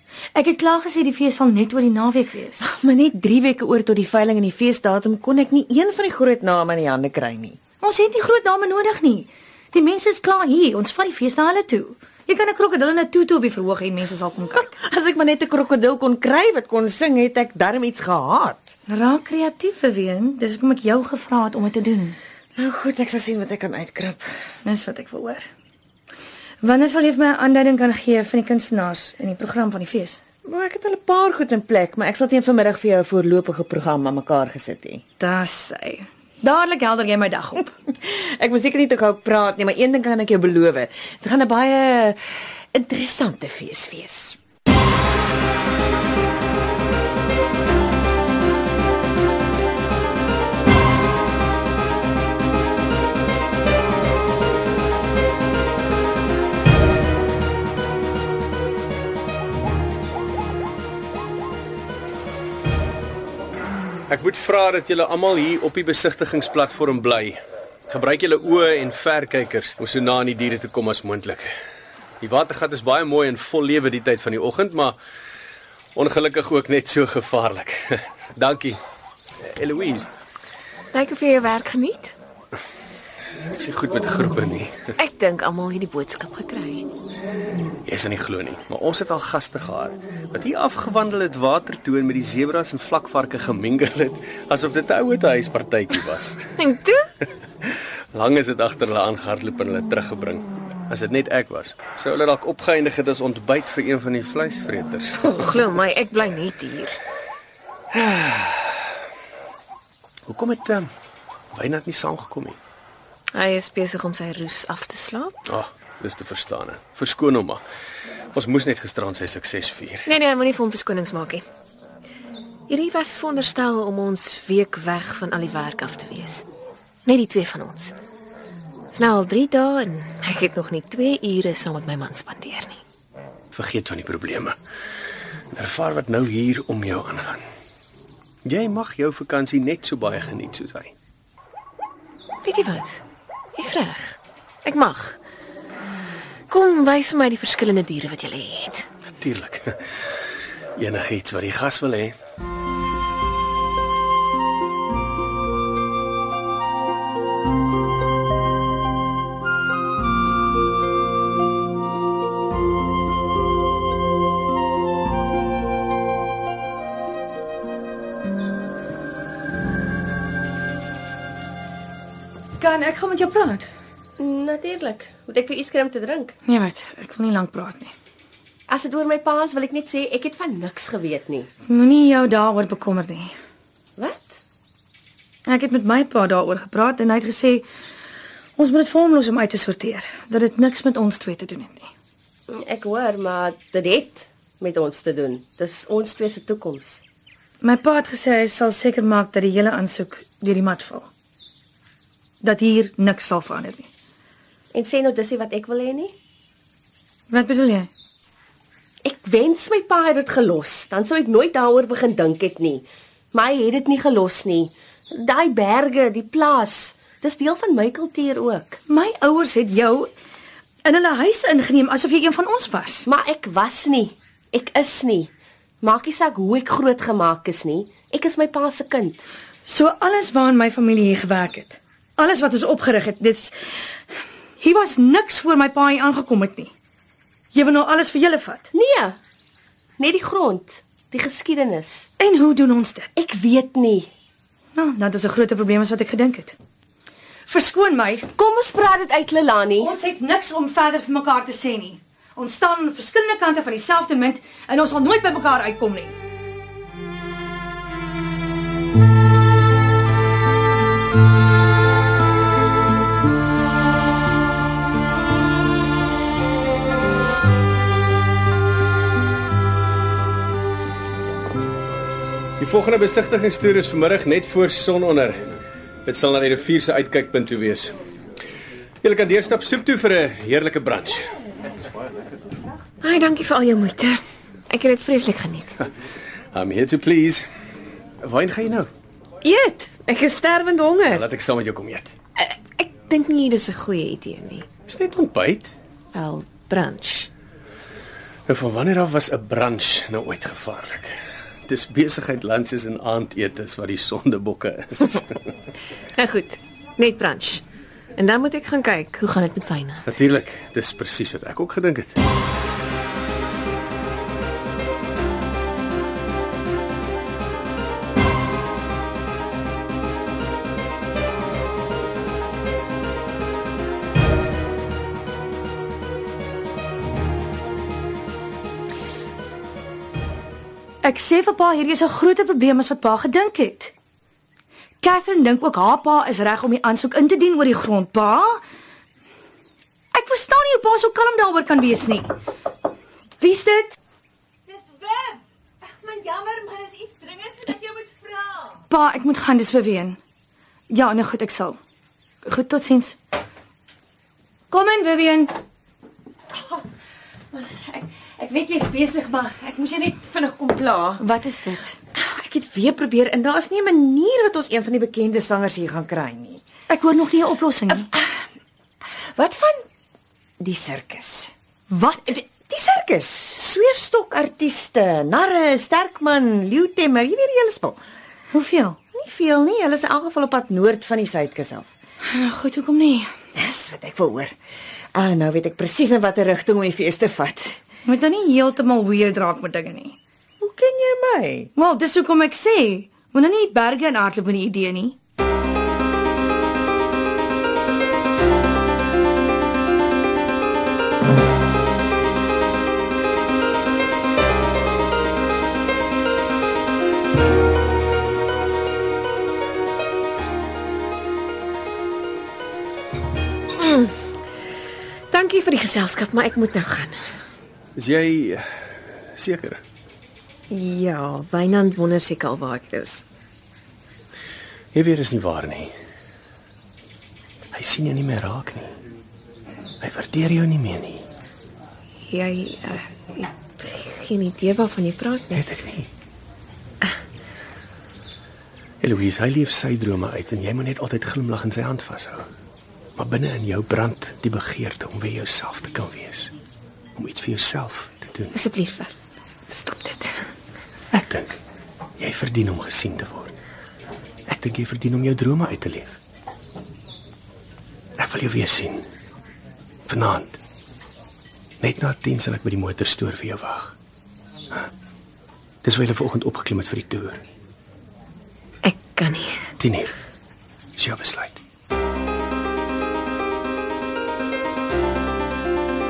Ek het klaar gesê die fees sal net oor die naweek wees. Ag, maar net 3 weke oor tot die veiling en die feesdatum kon ek nie een van die groot name in die hande kry nie. Ons het nie groot dame nodig nie. Die mense is klaar hier. Ons vat die fees na hulle toe. Jy kan 'n krokodil in 'n tutu op die verhoog hê en mense sal kom kyk. As ek maar net 'n krokodil kon kry wat kon sing, het ek darm iets gehaat. Raak kreatief, Wien. Dis hoekom ek jou gevra het om dit te doen. Nou goed, ek sal sien wat ek kan uitkrap. Dis wat ek wil hoor. Wanneer sal jy vir my 'n aanduiding kan gee van die kunstenaars in die program van die fees? Maar ek het al 'n paar goed in plek, maar ek sal teen vanmiddag vir jou 'n voorlopige program aan mekaar gesit hê. Dis sy. Dadelik helder jy my dag op. Ek moet seker nie te gou praat nie, maar een ding kan ek jou beloof. Dit gaan 'n baie interessante fees wees. Ek moet vra dat julle almal hier op die besigtigingsplatform bly. Gebruik julle oë en verkykers om so na aan die diere te kom as moontlik. Die watergat is baie mooi en vol lewe die tyd van die oggend, maar ongelukkig ook net so gevaarlik. Dankie. Eloise, Lyk of jy jou werk geniet? ek sê goed met groepe nie. Ek dink almal het die boodskap gekry. Jy's aan die glo nie, maar ons het al gaste gehad wat hier afgewandel het water toe en met die sebras en vlakvarke gemengel het, asof dit 'n ouete huispartytjie was. En toe? Lang is dit agter hulle aangehardloop en hulle teruggebring. As dit net ek was, sou hulle dalk opgeëindig het as ontbyt vir een van die vleisvreters. Oh, glo my, ek bly net hier. Hoekom het um, Wynand nie saamgekom nie? Hy is besig om sy roes af te slaap. Ag, oh, dis te verstaan. hè. Verskoon hom maar. Ons moes net gisteraan sy sukses vier. Nee nee, moenie vir hom verskonings maak nie. Hierdie was veronderstel om ons week weg van al die werk af te wees. Net die twee van ons. Dis nou al 3 dae en ek het nog nie 2 ure saam met my man spandeer nie. Vergeet van die probleme. En Ervaar wat nou hier om jou aangaan. Jy mag jou vakansie net so baie geniet soos hy. Weet jy wat? Jy's reg. Ek mag. Kom wys vir my die verskillende diere wat jy het. Natuurlik. Enigiets wat die gas wil hê. Kan ek gaan met jou praat? Natuurlik. Moet ek vir u skerm te drink? Nee, wat, ek wil nie lank praat nie. As dit oor my pa is, wil ek net sê ek het van niks geweet nie. Moenie jou daaroor bekommer nie. Wat? Ek het met my pa daaroor gepraat en hy het gesê ons moet dit vir hom los om uit te sorteer, dat dit niks met ons twee te doen het nie. Ek hoor, maar dit het met ons te doen. Dis ons twee se toekoms. My pa het gesê hy sal seker maak dat die hele aansoek deur die mat val. Dat hier niks sal verander nie. En sê nou dis nie wat ek wil hê nie. Wat bedoel jy? Ek wens my pa het dit gelos, dan sou ek nooit daaroor begin dink het nie. Maar hy het dit nie gelos nie. Daai berge, die plaas, dis deel van my kultuur ook. My ouers het jou in hulle huis ingeneem asof jy een van ons was. Maar ek was nie. Ek is nie. Maak nie saak hoe ek grootgemaak is nie. Ek is my pa se kind. So alles waaraan my familie hier gewerk het. Alles wat ons opgerig het, dit's hier was niks voor my pa hier aangekom het nie. Jy wil nou alles vir julle vat. Nee. Net die grond, die geskiedenis. En hoe doen ons dit? Ek weet nie. Nou, dit is 'n groter probleem as wat ek gedink het. Verskoon my. Kom ons praat dit uit, Lelani. Ons het niks om verder vir mekaar te sê nie. Ons staan aan verskillende kante van dieselfde munt en ons sal nooit by mekaar uitkom nie. Die volgende besigtigingstoer is vanmiddag net voor sononder. Dit sal na die rivier se uitkykpunt toe wees. Jy kan deurstap stoep toe vir 'n heerlike brunch. Baie dankie vir al jou moeite. Ek het dit vreeslik geniet. I'm here to please. Waarheen gaan jy nou? Eet. Ek is sterwend honger. Laat ek saam met jou kom eet. Ek dink nie dis 'n goeie idee nie. Is dit ontbyt? Wel, brunch. Nou van wanneer af was 'n brunch nou ooit gevaarlik? Dis besigheid lunches en aandetes wat die sondebokke is. Nou goed, net brunch. En dan moet ek gaan kyk, hoe gaan dit met Wynand? Natuurlik, dis presies wat ek ook gedink het. Ek sê vir pa hierdie is 'n groter probleem as wat pa gedink het. Catherine dink ook haar pa is reg om die aansoek in te dien oor die grond, pa. Ek verstaan nie hoe pa so kalm daaroor kan wees nie. Wie's dit? Dis Wim. Ag man, jammer, maar dis iets dringends wat jy moet vra. Pa, ek moet gaan dis beween. Ja, nou goed, ek sal. Goed, totsiens. Kom in, Vivian. Oh, Ek weet jy's besig, maar ek moes jou net vinnig kom pla. Wat is dit? Ek het weer probeer en daar's nie 'n manier dat ons een van die bekende sangers hier gaan kry nie. Ek hoor nog nie 'n oplossing nie. Wat van die sirkus? Eh, Wat? Die, die sirkus, sweefstokartiste, narre, sterkman, leeutemmer, jy weet die hele spul. Hoeveel? Nie veel nie, hulle is in elk geval op pad noord van die suidkus af. Goed, hoekom nie? Dis wat ek wil hoor. Ah, nou weet ek presies in watter rigting om die fees te vat. Jy moet nou nie heeltemal weird raak met dinge nie. Hoe ken jy my? Wel, dis hoekom ek sê, moet nou nie die berge in hardloop met die idee nie. Dankie vir die geselskap, maar ek moet nou gaan. Is jy eh, seker? Ja, Wynand wonder seker al waar ek is. Jy weet dis nie waar nie. Hy sien jou nie meer raak nie. Hy waardeer jou nie meer nie. Jy uh, het geen idee waarvan jy praat nie. Het ek nie. Eloise, hy leef sy drome uit en jy moet net altyd glimlag in sy hand vashou. Maar binne in jou brand die begeerte om by jouself te kan wees. Om iets vir jouself te doen. Asseblief. Wer. Stop dit. Ek dink jy verdien om gesien te word. Ek dink jy verdien om jou drome uit te leef. Ek wil jou weer sien. Vanaand. Net na 10 sal ek by die motorstoor vir jou wag. Dis waar hulle vanoggend opgeklim het vir die toer. Ek kan nie. 10 uur. Is jou besluit.